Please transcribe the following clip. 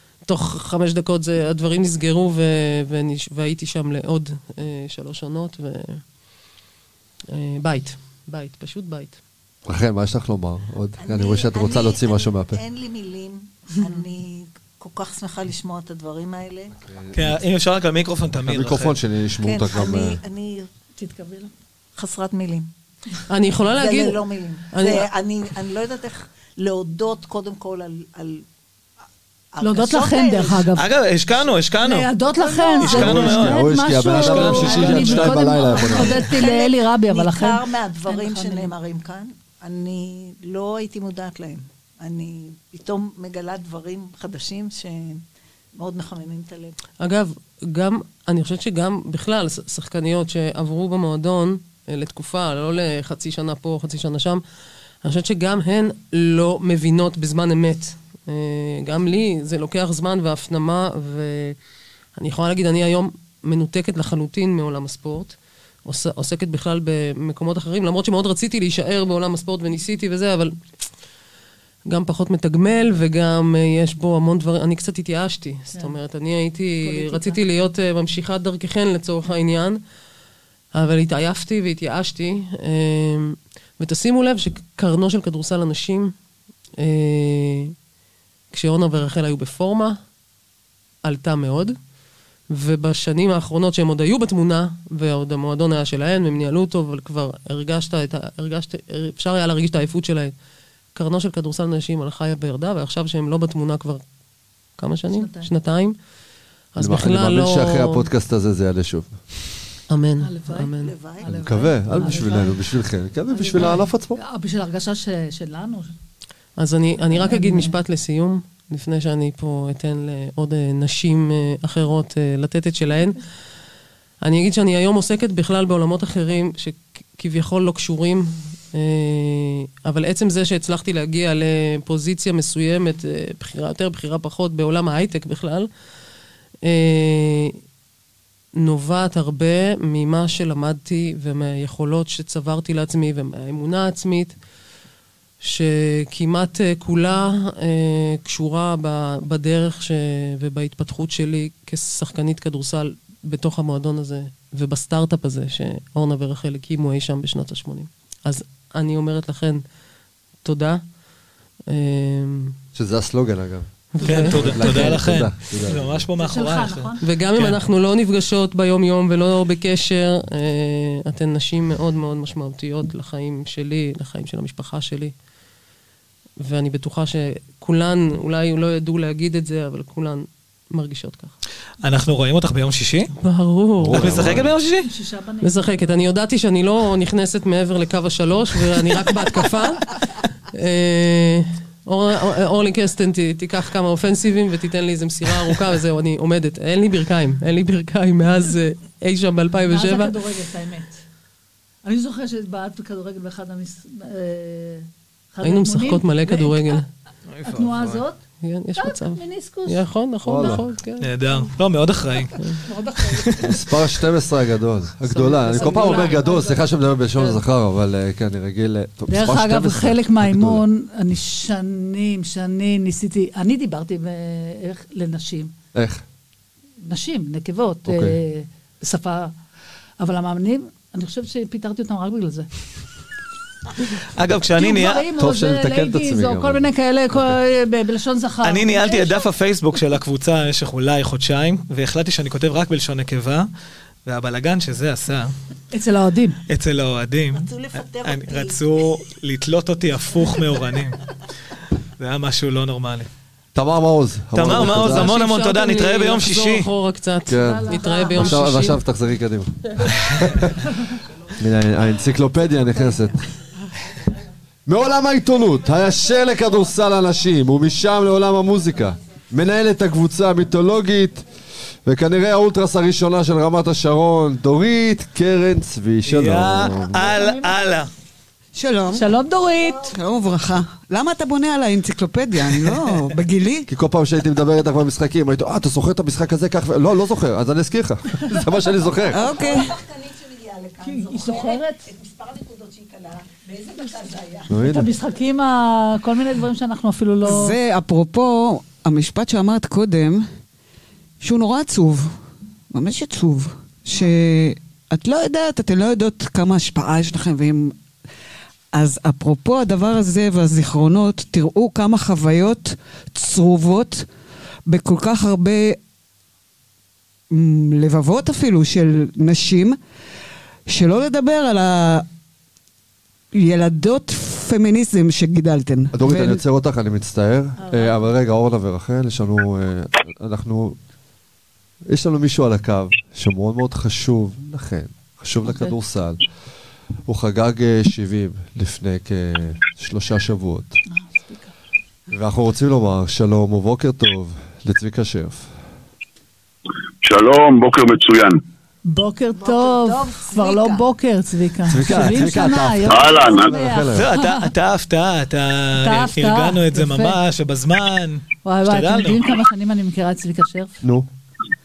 תוך חמש דקות זה, הדברים נסגרו ו, ונש, והייתי שם לעוד אה, שלוש עונות. ו, אה, בית, בית, פשוט בית. רחל, מה יש לך לומר? עוד? אני רואה שאת רוצה להוציא אני- משהו מהפה. אין לי מילים. אני כל כך שמחה לשמוע את הדברים האלה. כן, אם אפשר רק למיקרופון, תמיר. המיקרופון. שלי ישמעו כן, אותך גם... אני- אה, אני תתקבלי לה. חסרת מילים. אני יכולה להגיד... זה ללא מילים. אני- אני אני לא יודעת איך להודות קודם כל על... להודות לכם. דרך אגב. אגב, השקענו, השקענו. להודות לכם. זה השקענו מאוד. הוא השקיע, משהו- אני עד שתיים מקודם בלילה יכול להיות. הודיתי לאלי רבי, אבל לכן... ניכר מהדברים. שנאמרים כאן, אני לא הייתי מודעת להם. אני פתאום מגלה דברים חדשים מאוד מחממים את הלב. אגב, גם, אני חושבת שגם בכלל, ש- שחקניות שעברו במועדון אה, לתקופה, לא לחצי שנה פה, חצי שנה שם, אני חושבת שגם הן לא מבינות בזמן אמת. אה, גם לי זה לוקח זמן והפנמה, ואני יכולה להגיד, אני היום מנותקת לחלוטין מעולם הספורט. עוס, עוסקת בכלל במקומות אחרים, למרות שמאוד רציתי להישאר בעולם הספורט וניסיתי וזה, אבל גם פחות מתגמל, וגם אה, יש בו המון דברים, אני קצת התייאשתי. זאת אומרת, אני הייתי, פוליטיקה. רציתי להיות אה, ממשיכת דרככן לצורך העניין, אבל התעייפתי והתייאשתי. אה, ותשימו לב שקרנו של כדורסל הנשים, אה, כשאורנה ורחל היו בפורמה, עלתה מאוד. ובשנים האחרונות שהם עוד היו בתמונה, ועוד המועדון היה שלהן, והם ניהלו אותו, אבל כבר הרגשת את ה... הרגשת, אפשר היה להרגיש את העייפות שלהן. קרנו של כדורסל נשים הלכה וירדה, ועכשיו שהם לא בתמונה כבר כמה שנים? שנתיים. שנתיים. אז בכלל לא... אני מאמין שאחרי הפודקאסט הזה זה יעלה שוב. אמן. אמן. הלוואי. אני מקווה, אל בשבילנו, בשבילכם, אני מקווה בשביל הענף עצמו. אה, בשביל ההרגשה ש- שלנו. אז אני, אני רק אגיד משפט לסיום, לפני שאני פה אתן לעוד אה, נשים אה, אחרות אה, לתת את שלהן. אני אגיד שאני היום עוסקת בכלל בעולמות אחרים שכביכול לא קשורים, אה, אבל עצם זה שהצלחתי להגיע לפוזיציה מסוימת, אה, בחירה יותר, בחירה פחות, בעולם ההייטק בכלל, אה, נובעת הרבה ממה שלמדתי ומהיכולות שצברתי לעצמי ומהאמונה העצמית. שכמעט אה, כולה אה, קשורה בדרך ש... ובהתפתחות שלי כשחקנית כדורסל בתוך המועדון הזה ובסטארט-אפ הזה שאורנה ורחל הקימו אי שם בשנות ה-80. אז אני אומרת לכן, תודה. אה, שזה הסלוגן אגב. כן, תודה- לכן, לכם. זה ממש פה מאחורייך. נכון? וגם אם כן. אנחנו לא נפגשות ביום-יום ולא בקשר, אתן נשים מאוד מאוד משמעותיות לחיים שלי, לחיים של המשפחה שלי. ואני בטוחה שכולן, אולי לא ידעו להגיד את זה, אבל כולן מרגישות כך. אנחנו רואים אותך ביום שישי? ברור. את משחקת ביום שישי? שישה בנים. משחקת. אני הודעתי שאני לא נכנסת מעבר לקו השלוש, ואני רק בהתקפה. אה, אור- אור- אורלי קסטן תיקח כמה אופנסיבים ותיתן לי איזו מסירה ארוכה, וזהו, אני עומדת. אין לי ברכיים, אין לי ברכיים מאז אה, אי שם מאז ב-2007. הכדורגל, את האמת. אני זוכרת שבעט בכדורגל באחד המס... אה, היינו משחקות מלא כדורגל. התנועה הזאת, כן, יש מצב. מיניסקוס, נכון, נכון, וואלה. נכון, כן. נהדר. לא, מאוד אחראי. מאוד אחראי. מספר 12 הגדול, הגדולה. אני כל פעם אומר גדול, סליחה שאני מדבר בלשון הזכר, אבל אה, כן, אני רגיל... טוב, דרך אגב, 12, חלק. מהאימון, אני שנים, שנים ניסיתי, אני דיברתי ב- איך- לנשים, איך? נשים, נקבות, אוקיי. אה, בשפה, אבל המאמנים, אני חושבת שפיטרתי אותם רק בגלל זה. אגב, כשאני נהיה... טוב או שאני מתקן את עצמי או. כל מיני כאלה, כל- ב- בלשון זכר. אני ניהלתי את דף הפייסבוק של הקבוצה במשך אולי חודשיים, והחלטתי שאני כותב רק בלשון נקבה, והבלגן שזה עשה אצל האוהדים. אצל האוהדים, רצו לפטר אני- אותי. רצו לתלות אותי הפוך מאורנים. זה היה משהו לא נורמלי. תמר מעוז. תמר מעוז. המון המון תודה, נתראה ביום שישי. אחורה קצת. כן. נתראה ביום שישי. ועכשיו תחזרי קדימה. הנה, האנציקלופדיה נכנסת. מעולם העיתונות, הישר לכדורסל הנשים, ומשם לעולם המוזיקה. מנהלת הקבוצה המיתולוגית, וכנראה האולטרס הראשונה של רמת השרון, דורית קרן צבי. שלום. יא אללה. שלום. שלום דורית. שלום וברכה. למה אתה בונה על האנציקלופדיה? אני לא... בגילי? כי כל פעם שהייתי מדבר איתך במשחקים, הייתי, אה, אתה זוכר את המשחק הזה כך. לא, לא זוכר, אז אני אזכיר לך. זה מה שאני זוכר. אוקיי. השחקנית שמגיעה לכאן היא זוכרת את מספר הנקודות באיזה דקה זה היה. נו, את. המשחקים, ה- כל מיני דברים שאנחנו אפילו לא... זה אפרופו המשפט שאמרת קודם, שהוא נורא עצוב. ממש עצוב. שאת לא יודעת, אתן לא יודעות כמה השפעה יש לכם, ואם... אז אפרופו הדבר הזה והזיכרונות, תראו כמה חוויות צרובות בכל כך הרבה לבבות אפילו של נשים, שלא לדבר על הילדות פמיניזם שגידלתן. דורית, ו- אני עוצר אותך, אני מצטער. אה, אבל רגע, אורנה ורחל, יש לנו... אה, אנחנו... יש לנו מישהו על הקו שמאוד מאוד חשוב לכן, חשוב אוקיי. לכדורסל. הוא חגג אה, 70 לפני כשלושה שבועות. ואנחנו רוצים לומר שלום ובוקר טוב לצביקה שרף. שלום, בוקר מצוין. בוקר טוב, כבר. לא בוקר, צביקה. צביקה, 70 צביקה, שנה, אתה-. זהו, אתה- אתה הפתעה, אתה... אתה הפתעה, ארגנו את זה. ממש, ובזמן. וואי וואי, אתם. יודעים כמה שנים אני מכירה את צביקה שרף? נו,